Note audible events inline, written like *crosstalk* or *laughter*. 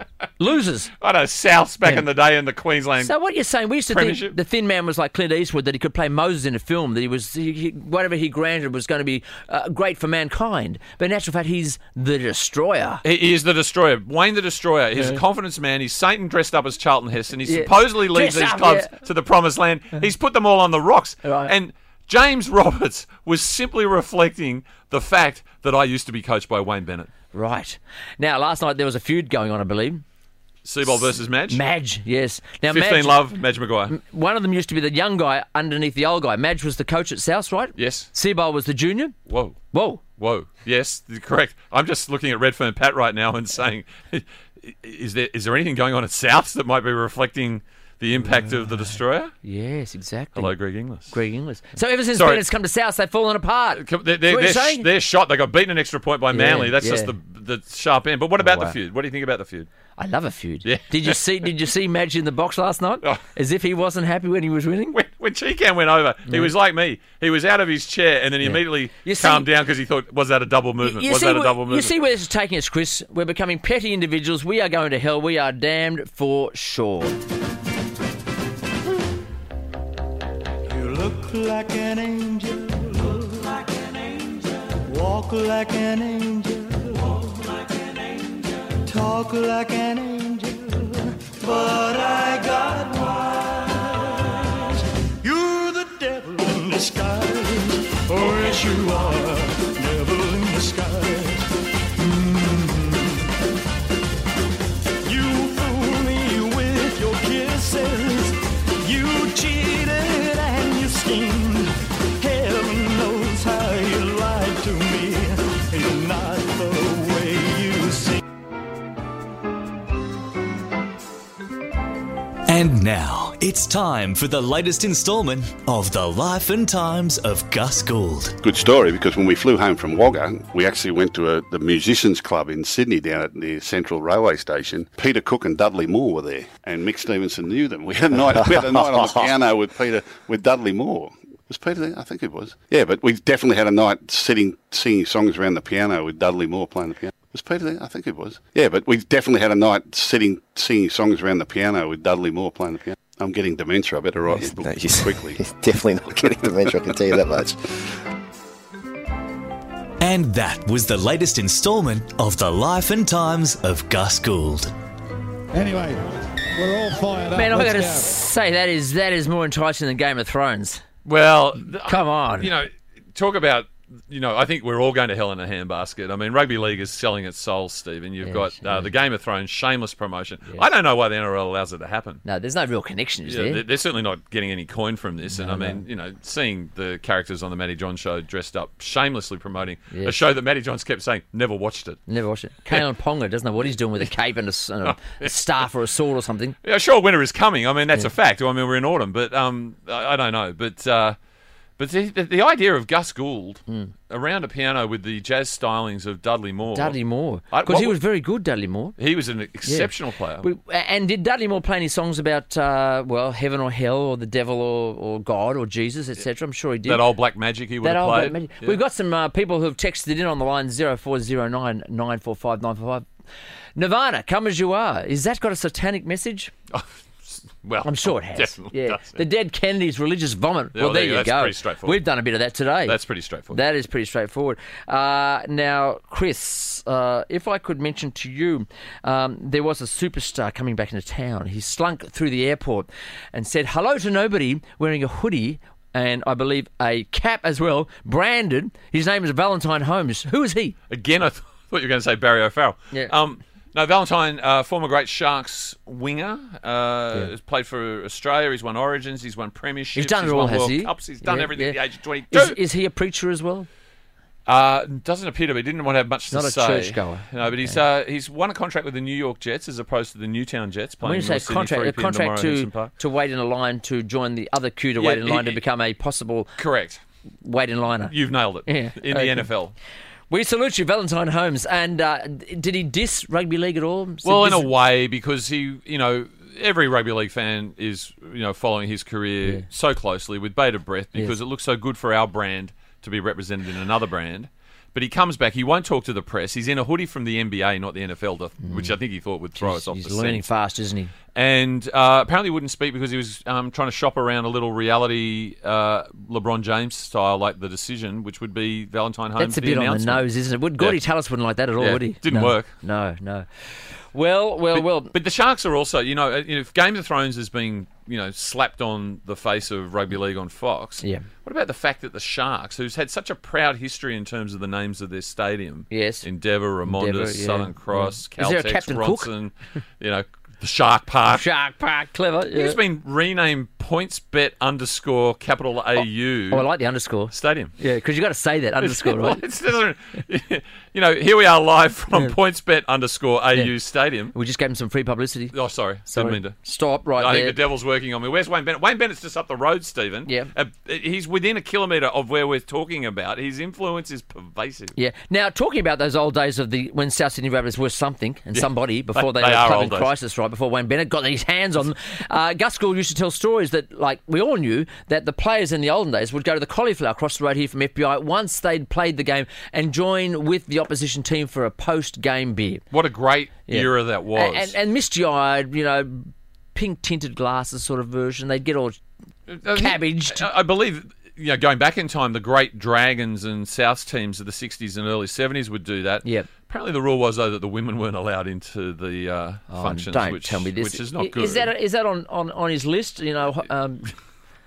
Losers. I know Souths back in the day in the Queensland. So what you're saying? We used to Premiership? think the thin man was like Clint Eastwood, that he could play Moses in a film, that he was he, he- whatever he granted was going to be uh, great for mankind. But in actual fact, he's the destroyer. He he is the destroyer, Wayne the destroyer. He's Yeah. a confidence man. He's Satan dressed up as Charlton Heston. He Yeah. supposedly leads Dress these up, clubs yeah. Uh-huh. to the promised land. He's put them all on the rocks. And James Roberts was simply reflecting the fact that I used to be coached by Wayne Bennett. Right. Now, last night there was a feud going on, I believe. Seabold versus Madge. Madge, yes. Now, 15 Madge, love, Madge Maguire. One of them used to be the young guy underneath the old guy. Madge was the coach at South, right? Yes. Seibold was the junior. Whoa. Whoa. Whoa. Yes, th- correct. I'm just looking at Redfern Pat right now and saying, *laughs* is there is there anything going on at Souths that might be reflecting the impact of the destroyer? Yes, exactly. Hello, Greg Inglis. Greg Inglis. So ever since Sorry. Uh, Bennett's come to South, they've fallen apart. They're, Is that what they're, you're they're, saying? they're shot. They got beaten an extra point by Yeah, Manly. That's just yeah. the the sharp end. But what about wow. the feud? What do you think about the feud? I love a feud. Yeah. Oh. Did you see? Did you see Madge in the box last night? As if he wasn't happy when he was winning. When, when Cheekan went over, he Yeah. was like me. He was out of his chair and then he Yeah. immediately You calmed see- down because he thought, was that a double movement? You Was see, that a where- double movement? you see where this is taking us, Chris? We're becoming petty individuals. We are going to hell. We are damned for sure. You look like an angel. Look like an angel. Walk like an angel. Walk like an angel. Talk like an angel. But I got wise. You're the devil in disguise. Oh, yes, you are. Devil in disguise. Mhm. You fool me with your kisses. You cheated and you schemed. Heaven knows how you lied to me. You're not the way you seem. And now it's time for the latest installment of The Life and Times of Gus Gould. Good story because when we flew home from Wagga, we actually went to a, the musicians' club in Sydney down at the Central Railway Station. Peter Cook and Dudley Moore were there, and Mick Stevenson knew them. We had a *laughs* night, we had a night on the piano with Peter with Dudley Moore. Was Peter there? I think it was. Yeah, but we definitely had a night sitting singing songs around the piano with Dudley Moore playing the piano. Was Peter there? I think it was. Yeah, but we definitely had a night sitting singing songs around the piano with Dudley Moore playing the piano. I'm getting dementia. I better write this book *laughs* quickly. Definitely not getting dementia, I can tell you that much. And that was the latest installment of The Life and Times of Gus Gould. Anyway, we're all fired up. Man, I Let's got to go. say that is that is more enticing than Game of Thrones. Well, come on. You know, talk about. You know, I think we're all going to hell in a handbasket. I mean, rugby league is selling its soul, Stephen. You've got uh, the Game of Thrones shameless promotion. I don't know why the NRL allows it to happen. No, there's no real connection, is Yeah, there? they're, they're certainly not getting any coin from this. and No, I no. mean, you know, seeing the characters on the Matty John show dressed up, shamelessly promoting a Yes. show that Matty John's kept saying never watched it. Never watched it. *laughs* Kalen Ponga doesn't know what he's doing with a cape and a, s- and a staff or a sword or something. Yeah, sure, winter is coming. I mean, that's a fact. I mean, we're in autumn, but um, I, I don't know. But uh, but the, the, the idea of Gus Gould Hmm. around a piano with the jazz stylings of Dudley Moore. Dudley Moore, I- because what he would- was very good. Dudley Moore. He was an exceptional player. We, and did Dudley Moore play any songs about uh, well, heaven or hell, or the devil or, or God or Jesus, etc.? I'm sure he did. that old black magic he would That have old played. Black Magic. Yeah. We've got some uh, people who have texted in on the line 0409 945 945. Nirvana, come as you are. Is that got a satanic message? *laughs* well, I'm sure it has. Oh, definitely yeah, does. the dead Kennedys religious vomit. Yeah, well, well, there there you you go. That's go. pretty straightforward. We've done a bit of that today. That's pretty straightforward. That is pretty straightforward. Uh, now, Chris, uh, if I could mention to you, um, there was a superstar coming back into town. He slunk through the airport and said hello to nobody wearing a hoodie and I believe a cap as well, branded. His name is Valentine Holmes. Who is he? Again, I *laughs* th- thought you were going to say Barry O'Farrell. Yeah. Um, no, Valentine, uh, former great Sharks winger, uh, has played for Australia. He's won Origins. He's won Premierships. He's done it all, won has World he? Cups. He's done Yeah, everything yeah. at the age of twenty-two. Is, is he a preacher as well? Uh, doesn't appear to be. Didn't want to have much Not to a say. churchgoer. No, but he's uh, he's won a contract with the New York Jets as opposed to the Newtown Jets When playing you say North Sydney, contract, a E 3 p.m. tomorrow contract at Henderson Park. to, to wait in a line to join the other queue to Yeah, wait in line he- to become a possible correct wait in liner. You've nailed it. Yeah, in okay. the NFL. We salute you, Valentine Holmes. And uh, d- did he diss rugby league at all? Said Well, in this a is- way, because he, you know, every rugby league fan is, you know, following his career so closely with bated breath because Yes. it looks so good for our brand to be represented in another brand. But he comes back. He won't talk to the press. He's in a hoodie from the NBA, not the NFL, to, which I think he thought would throw us off. Mm. he's the learning scent. fast, isn't he? And uh, apparently wouldn't speak because he was um, trying to shop around a little reality uh, LeBron James style, like the decision, which would be Valentine Holmes. That's a bit on the announcement. nose, isn't it? Would Gordy Yeah. Tallis wouldn't like that at all, Yeah, would he? Didn't No. work. No, no. Well, well, but, Oh, well. But the Sharks are also, you know, if Game of Thrones is being, you know, slapped on the face of rugby league on Fox, Yeah. What about the fact that the Sharks, who's had such a proud history in terms of the names of their stadium, yes, Endeavour, Ramondis, Endeavour, yeah, Southern yeah. Cross, Is Caltex, there a Captain Cook? Bronson, you know, the Shark Park. Shark Park, clever. He's yeah. been renamed pointsbet underscore capital AU. Oh, I like the underscore. Stadium. Yeah, because you got to say that underscore, Well, right? *laughs* it's- doesn't- you know, here we are live from pointsbet underscore AU Stadium. We just gave him some free publicity. Oh, sorry. Sorry. Didn't mean to. Stop right I there. think the devil's working on me. Where's Wayne Bennett? Wayne Bennett's just up the road, Stephen. Yeah. Uh, he's within a kilometre of where we're talking about. His influence is pervasive. Yeah. Now, talking about those old days of the when South Sydney Rabbitohs were something and Yeah. somebody before They- they, they had are a club old in days. crisis, right before Wayne Bennett got his hands on them, uh, Gus Gould used to tell stories that, like, we all knew that the players in the olden days would go to the cauliflower across the road here from FBI once they'd played the game and join with the opposition team for a post-game beer. What a great Yeah. era that was. And, and, and misty-eyed, you know, pink-tinted glasses sort of version. They'd get all cabbaged. I I believe, you know, going back in time, the great Dragons and South teams of the 60s and early 70s would do that. Yeah. Apparently, the rule was, though, that the women weren't allowed into the uh, Oh, functions, don't which, tell me this. which is not I- good. Is that is that on, on, on his list? You know, um,